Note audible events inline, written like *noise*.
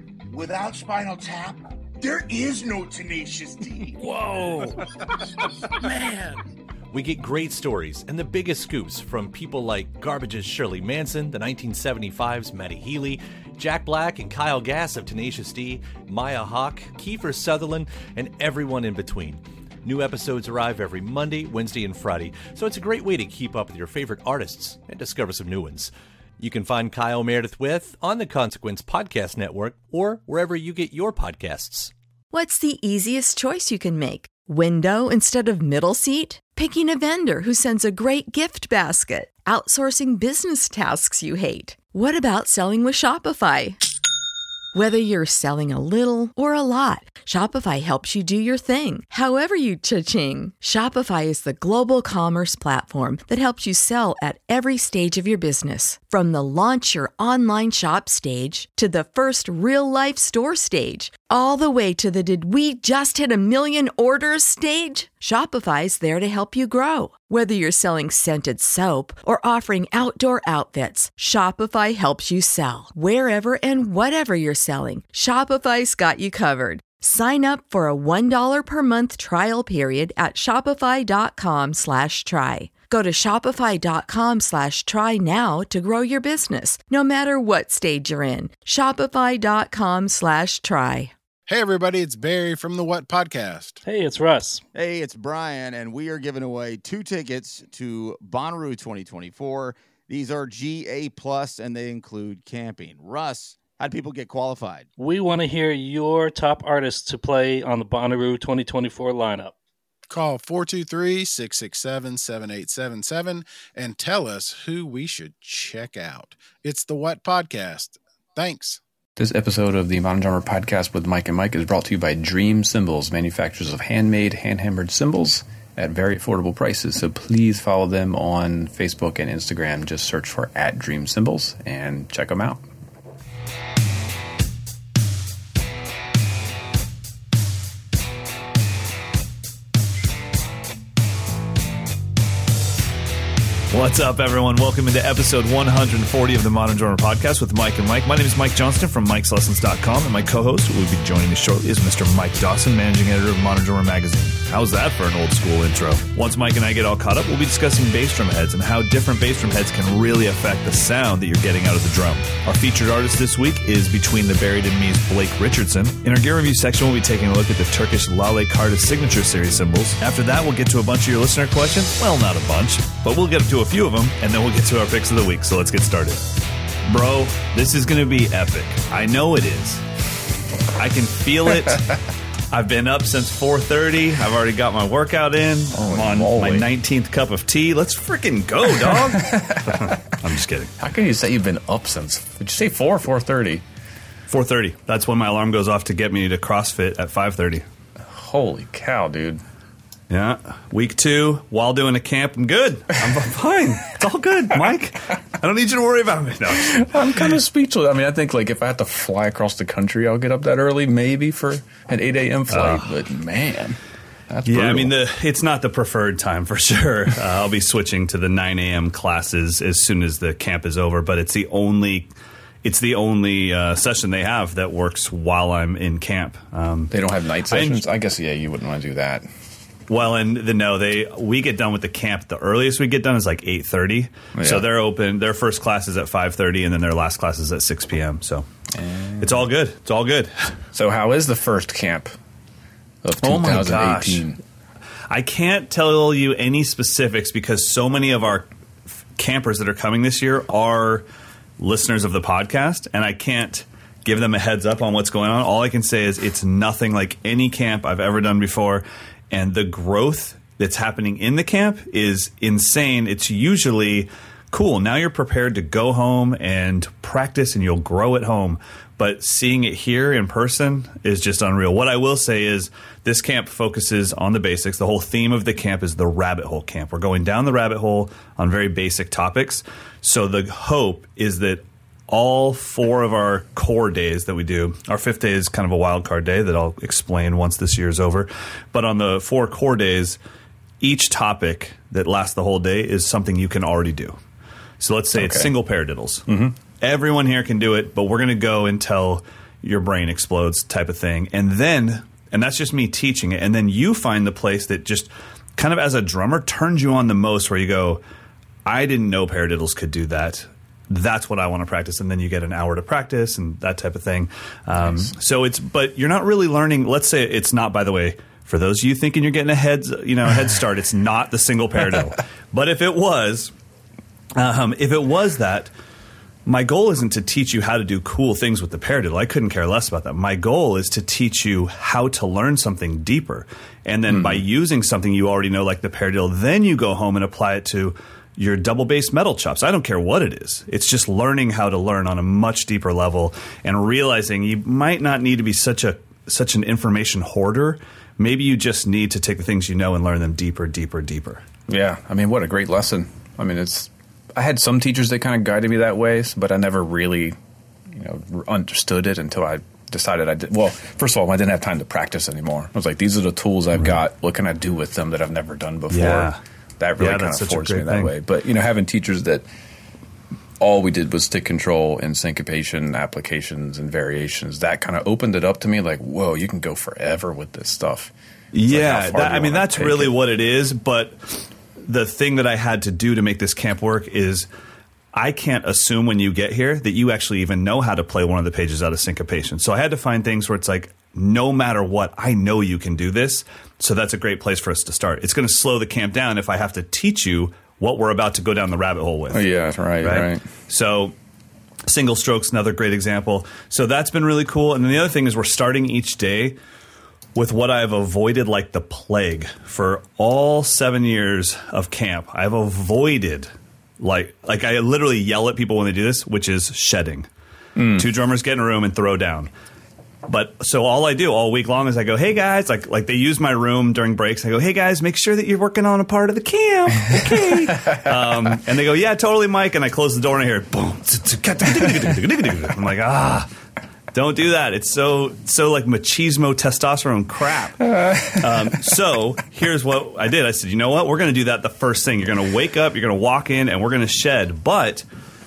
Without Spinal Tap, there is no Tenacious D. Whoa! *laughs* Man! We get great stories and the biggest scoops from people like Garbage's Shirley Manson, the 1975's Matty Healy, Jack Black and Kyle Gass of Tenacious D, Maya Hawke, Kiefer Sutherland, and everyone in between. New episodes arrive every Monday, Wednesday, and Friday, so it's a great way to keep up with your favorite artists and discover some new ones. You can find Kyle Meredith with on the Consequence Podcast Network or wherever you get your podcasts. What's the easiest choice you can make? Window instead of middle seat? Picking a vendor who sends a great gift basket? Outsourcing business tasks you hate? What about selling with Shopify? Whether you're selling a little or a lot, Shopify helps you do your thing, however you cha-ching. Shopify is the global commerce platform that helps you sell at every stage of your business. From the launch your online shop stage to the first real life store stage, all the way to the did we just hit a million orders stage? Shopify's there to help you grow. Whether you're selling scented soap or offering outdoor outfits, Shopify helps you sell. Wherever and whatever you're selling, Shopify's got you covered. Sign up for a $1 per month trial period at shopify.com slash try. Go to shopify.com slash try now to grow your business, no matter what stage you're in. Shopify.com slash try. Hey, everybody, it's Barry from the What Podcast. Hey, it's Russ. Hey, it's Brian, and we are giving away two tickets to Bonnaroo 2024. These are GA Plus, and they include camping. Russ, how do people get qualified? We want to hear your top artists to play on the Bonnaroo 2024 lineup. Call 423 667 7877 and tell us who we should check out. It's the What Podcast. Thanks. This episode of the Modern Drummer podcast with Mike and Mike is brought to you by Dream Cymbals, manufacturers of handmade, hand hammered cymbals at very affordable prices. So please follow them on Facebook and Instagram. Just search for at Dream Cymbals and check them out. What's up, everyone? Welcome into episode 140 of the Modern Drummer Podcast with Mike and Mike. My name is Mike Johnston from Mike'sLessons.com, and my co-host, who will be joining me shortly, is Mr. Mike Dawson, managing editor of Modern Drummer Magazine. How's that for an old school intro? Once Mike and I get all caught up, we'll be discussing bass drum heads and how different bass drum heads can really affect the sound that you're getting out of the drum. Our featured artist this week is Between the Buried and Me's Blake Richardson. In our gear review section, we'll be taking a look at the Turkish Lale Kardes signature series cymbals. After that, we'll get to a bunch of your listener questions. Well, not a bunch, but we'll get to a few of them, and then we'll get to our picks of the week. So let's get started. Bro, this is going to be epic. I know it is. I can feel it. *laughs* I've been up since 4:30. I've already got my workout in. I'm on my 19th cup of tea. Let's freaking go, dog. *laughs* I'm just kidding. How can you say you've been up since? Did you say four? Four thirty? 4:30. That's when my alarm goes off to get me to CrossFit at 5:30. Holy cow, dude! Yeah, week two while doing a camp. I'm good. I'm *laughs* fine. It's all good, Mike. I don't need you to worry about me. No. I'm kind of speechless. I mean, I think like if I have to fly across the country, I'll get up that early, maybe for an eight a.m. flight. but man, that's Yeah, I mean the it's not the preferred time for *laughs* sure. Uh, I'll be switching to the 9 a.m. classes as soon as the camp is over, but it's the only it's the only uh, session they have that works while I'm in camp. Um, they don't have night I sessions. I guess yeah, you wouldn't want to do that. Well, and the no, they we get done with the camp. The earliest we get done is like 8:30. So Yeah. they're open. Their first class is at 5:30, and then their last class is at 6 p.m. So mm. it's all good. It's all good. So how is the first camp of Oh 2018? I can't tell you any specifics because so many of our f- campers that are coming this year are listeners of the podcast, and I can't give them a heads up on what's going on. All I can say is it's nothing like any camp I've ever done before, and the growth that's happening in the camp is insane. It's usually cool. Now you're prepared to go home and practice and you'll grow at home. But seeing it here in person is just unreal. What I will say is this camp focuses on the basics. The whole theme of the camp is the rabbit hole camp. We're going down the rabbit hole on very basic topics. So the hope is that all four of our core days that we do. Our fifth day is kind of a wild card day that I'll explain once this year is over. But on the four core days, each topic that lasts the whole day is something you can already do. So let's say it's Okay. single paradiddles. Mm-hmm. Everyone here can do it, but we're going to go until your brain explodes type of thing. And then, and that's just me teaching it. And then you find the place that just kind of as a drummer turns you on the most where you go, I didn't know paradiddles could do that. That's what I want to practice, and then you get an hour to practice and that type of thing. Um, So it's, but you're not really learning. Let's say it's not. By the way, for those of you thinking you're getting a head, you know, head start, it's *laughs* not the single paradiddle. but if it was, um, if it was that, my goal isn't to teach you how to do cool things with the paradiddle. I couldn't care less about that. My goal is to teach you how to learn something deeper. And then by using something you already know, like the paradiddle, then you go home and apply it to your double bass metal chops. I don't care what it is. It's just learning how to learn on a much deeper level and realizing you might not need to be such a such an information hoarder. Maybe you just need to take the things you know and learn them deeper, deeper, deeper. Yeah, I mean, what a great lesson. I mean, it's. I had some teachers that kind of guided me that way, but I never really, you know, understood it until I decided I did. Well, first of all, I didn't have time to practice anymore. I was like, these are the tools I've got. What can I do with them that I've never done before? Yeah. That really Yeah, kind of forced me that thing. way. But you know, having teachers that all we did was stick control and syncopation applications and variations, that kind of opened it up to me. Like, whoa, you can go forever with this stuff. It's Yeah, far that, I mean that's really it? what it is. But the thing that I had to do to make this camp work is I can't assume when you get here that you actually even know how to play one of the pages out of syncopation. So I had to find things where it's like, no matter what, I know you can do this. So that's a great place for us to start. It's going to slow the camp down if I have to teach you what we're about to go down the rabbit hole with. Oh, yeah, right, right. so single strokes another great example. So that's been really cool. And then the other thing is we're starting each day with what i've avoided like the plague. For all seven years of camp i've avoided like like i literally yell at people when they do this which is shedding. Hmm. Two drummers get in a room and throw down but so all I do all week long is I go, hey guys, like like they use my room during breaks. I go, hey guys, make sure that you're working on a part of the camp, okay? *laughs* um, and they go, yeah, totally, Mike. And I close the door and I hear boom. I'm like, ah, don't do that. It's so so like machismo testosterone crap. *laughs* Um, so here's what I did. I said, you know what? We're going to do that the first thing. You're going to wake up. You're going to walk in, and we're going to shed, but